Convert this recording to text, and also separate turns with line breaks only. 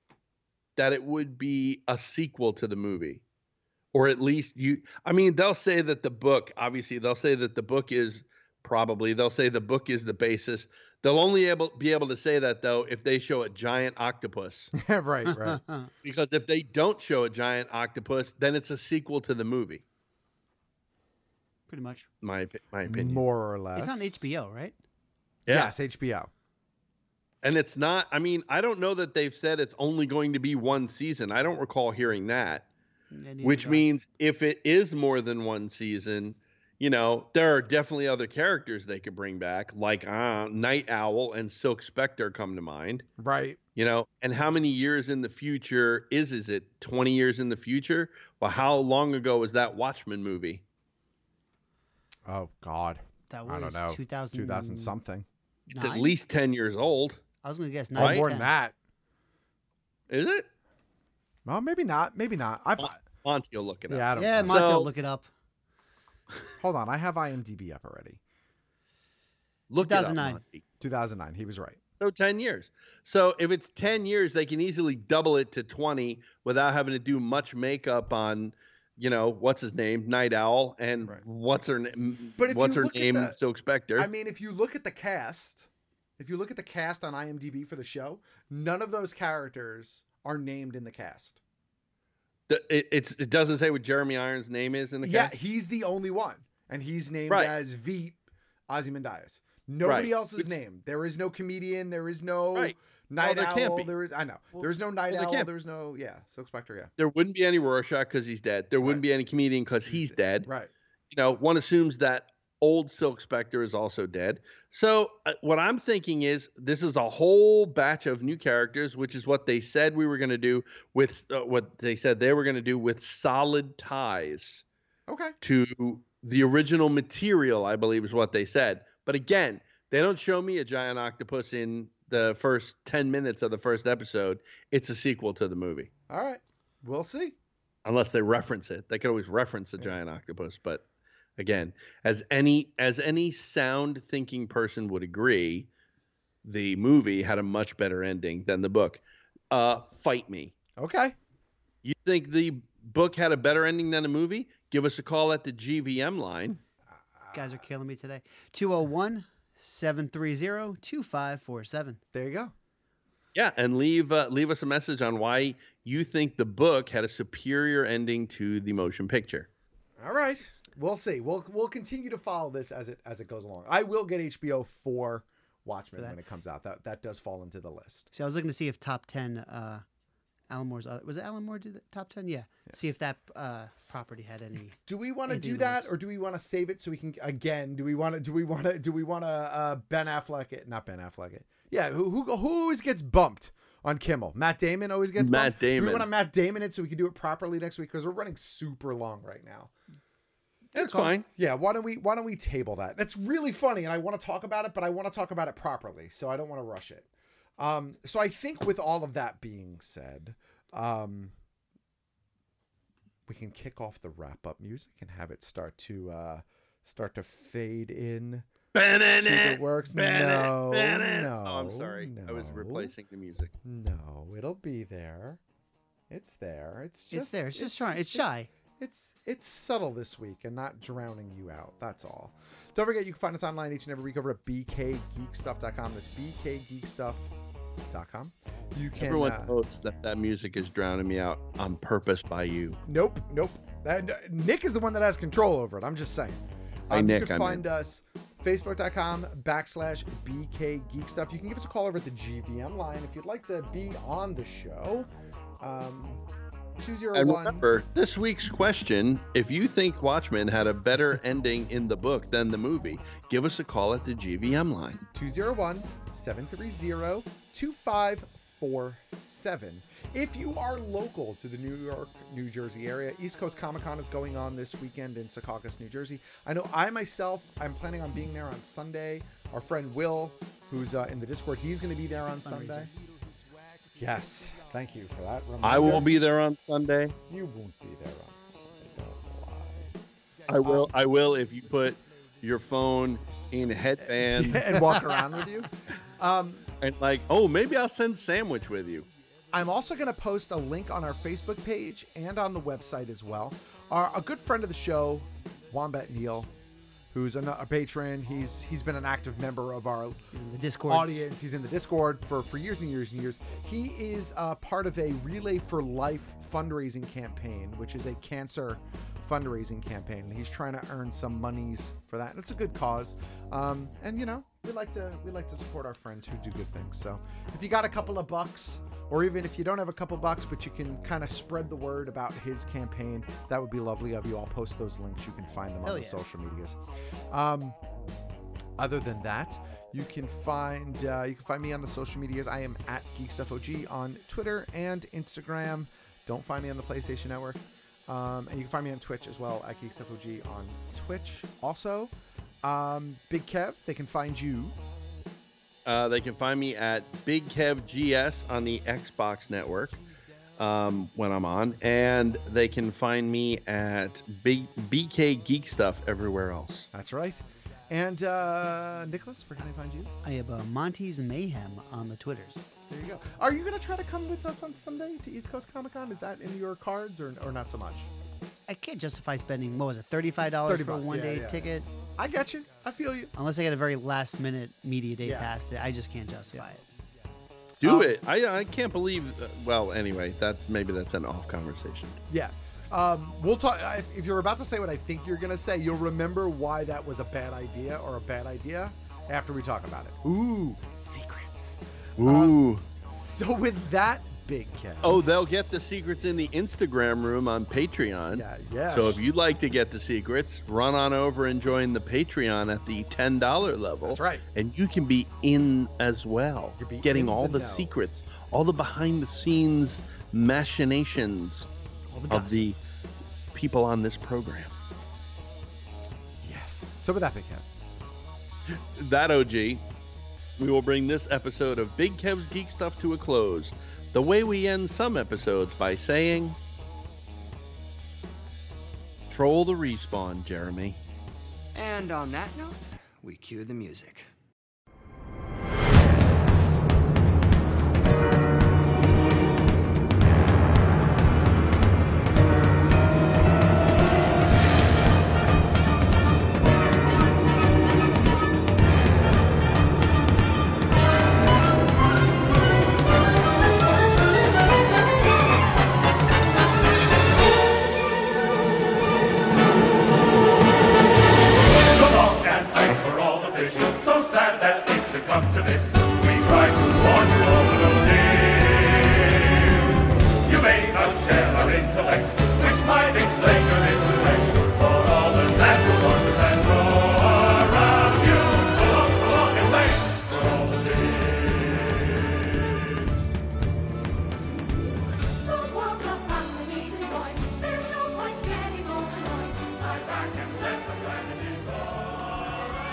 that it would be a sequel to the movie. Or at least you I mean, they'll say that the book, obviously they'll say that the book is probably they'll say the book is the basis. They'll only able be able to say that though if they show a giant octopus.
right, right.
because if they don't show a giant octopus, then it's a sequel to the movie.
Pretty much.
My opi- my opinion.
More or less.
It's on HBO, right?
Yeah.
Yes, HBO.
And it's not, I mean, I don't know that they've said it's only going to be one season. I don't recall hearing that, which
uh,
means if it is more than one season, you know, there are definitely other characters they could bring back, like uh, Night Owl and Silk Spectre come to mind,
Right.
you know. And how many years in the future is is it? 20 years in the future? Well, how long ago was that Watchmen movie?
Oh God.
That
I don't
was
know.
2000
2000 something.
It's at
Nine?
least 10 years old.
I was gonna guess
Oh,
nine.
more than that.
Is it?
Well, maybe not. Maybe not. I've
Monty will look it up.
yeah, I don't
Yeah,
know.
Monty will look it up.
Hold on, I have IMDb up already.
Look it up,
2009.
Monty.
2009. He was right.
So 10 years. So if it's 10 years, they can easily double it to 20 without having to do much makeup on you know what's his name, Night Owl, and what's her name?
But if
what's
you
her
look at
name,
the-
Silk Spectre.
I mean, if you look at the cast, if you look at the cast on IMDb for the show, none of those characters are named in the cast.
The- it, it's it doesn't say what Jeremy Irons' name is in the
yeah,
cast.
he's the only one, and he's named
Right.
as Veep Ozymandias. Nobody
Right.
else is named. There is no comedian. There is no
Right.
night
there can't
owl.
be.
There is I know. there is no night
well, there
owl.
can't be.
There is no yeah. Silk Spectre. Yeah.
There wouldn't be any Rorschach because he's dead. There wouldn't be any comedian because he's dead.
Right.
You know, one assumes that old Silk Spectre is also dead. So uh, what I'm thinking is this is a whole batch of new characters, which is what they said we were going to do with uh, what they said they were going to do with solid ties
Okay.
to the original material, I believe is what they said. But again, they don't show me a giant octopus in the first 10 minutes of the first episode. It's a sequel to the movie.
All right. We'll see.
Unless they reference it. They could always reference a giant octopus, but again, as any as any sound thinking person would agree, the movie had a much better ending than the book. Uh fight me.
Okay.
You think the book had a better ending than the movie? Give us a call at the GVM line.
guys are killing me today. 201 730 2547.
There you go.
Yeah, and leave uh, leave us a message on why you think the book had a superior ending to the motion picture.
All right. We'll see. We'll we'll continue to follow this as it as it goes along. I will get HBO for Watchmen when it comes out. That that does fall into the list.
See, I was looking to see if top 10 uh, Alan Moore's. Other, was it Alan Moore did the top 10? Yeah. See if that uh, property had any.
Do we want to
Anything
do
in the
that, or do we want to save it so we can again? Do we want to? Do we want to? Do we want to? Uh, ben Affleck it? Not Ben Affleck it. Yeah. Who who who always gets bumped on Kimmel? Matt Damon always gets
Matt
bumped. Do we
Damon.
want to Matt Damon it so we can do it properly next week? Because we're running super long right now.
That's
Call-
fine.
Yeah, why don't we why don't we table that? That's really funny, and I want to talk about it, but I want to talk about it properly, so I don't want to rush it. Um, so I think with all of that being said, um, we can kick off the wrap up music and have it start to uh, start to fade in. to the works. no, no.
Oh, I'm sorry. I was
no.
replacing the music.
No, it'll be there. It's there. It's
It's
just
there. It's just trying- it's shy.
It's, it's subtle this week and not drowning you out. That's all. Don't forget you can find us online each and every week over at bkgeekstuff.com. That's bkgeekstuff.com. You can
Everyone
uh,
knows that that music is drowning me out on purpose by you.
Nope, nope. That- Nick is the one that has control over it. I'm just saying. Um,
Hey,
you
Nick,
can
I
find us facebook.com backslash BK Geek Stuff. You can give us a call over at the GVM line if you'd like to be on the show. Um, 201.
And remember, this week's question: If you think Watchmen had a better ending in the book than the movie, give us a call at the GVM line.
201 730 2547. If you are local to the New York, New Jersey area, East Coast Comic Con is going on this weekend in Secaucus, New Jersey. I know I myself, I'm planning on being there on Sunday. Our friend Will, who's uh, in the Discord, he's going to be there on Sunday. Yes, thank you for that. Reminder.
I will be there on Sunday.
You won't be there on Sunday. Don't lie. Uh,
I will. I will if you put your phone in a headband
and walk around with you. Um,
and like, oh, maybe I'll send sandwich with you.
I'm also going to post a link on our Facebook page and on the website as well. Our, a good friend of the show, Wombat Neil, who's an, a patron. He's he's been an active member of our
in the Discords.
audience. He's in the Discord for for years and years and years. He is uh, part of a Relay for Life fundraising campaign, which is a cancer fundraising campaign, and he's trying to earn some monies for that. And it's a good cause. Um, and you know, we like to we like to support our friends who do good things. So if you got a couple of bucks, or even if you don't have a couple bucks, but you can kind of spread the word about his campaign, that would be lovely of you. I'll post those links. You can find them
Hell
on the
yeah.
social medias. Um, other than that you can find uh, you can find me on the social medias i am at geekstuffog on twitter and instagram don't find me on the playstation network um, and you can find me on twitch as well at geekstuffog on twitch also um, big kev they can find you
Uh, they can find me at Big Kev GS on the Xbox Network um, when I'm on, and they can find me at Big BK Geek Stuff everywhere else.
that's right and uh, nicholas where can they find you
I have uh, Monty's Mayhem on the Twitters.
there you go are you going to try to come with us on sunday to east coast comic con is that in your cards or, or not so much
I can't justify spending what was it, thirty five dollars
30
for a
bucks,
one
yeah,
day
yeah.
ticket?
I got you. I feel you.
Unless I get a very last minute media day
Yeah.
pass, that I just can't justify it.
Do it. I I can't believe. uh, well, anyway, that maybe that's an off conversation.
Yeah. Um, we'll talk. If, if you're about to say what I think you're going to say, you'll remember why that was a bad idea or a bad idea after we talk about it. Ooh, secrets.
Ooh.
So, with that, Big Kev.
Oh, they'll get the secrets in the Instagram room on Patreon. Yeah,
yes.
So if you'd like to get the secrets, run on over and join the Patreon at the ten dollar level. That's
right.
And you can be in as well, getting
in
all the
the know.
secrets, all the behind the scenes machinations
the
of the people on this program.
Yes. So, with that, Big Kev.
that OG, we will bring this episode of Big Kev's Geek Stuff to a close. The way we end some episodes by saying, Troll the respawn, Jeremy.
And on that note, we cue the music.
So long and thanks for all the fishing. So sad that it should come to this. We tried to warn you all, but oh dear. You may not share our intellect, which might explain your this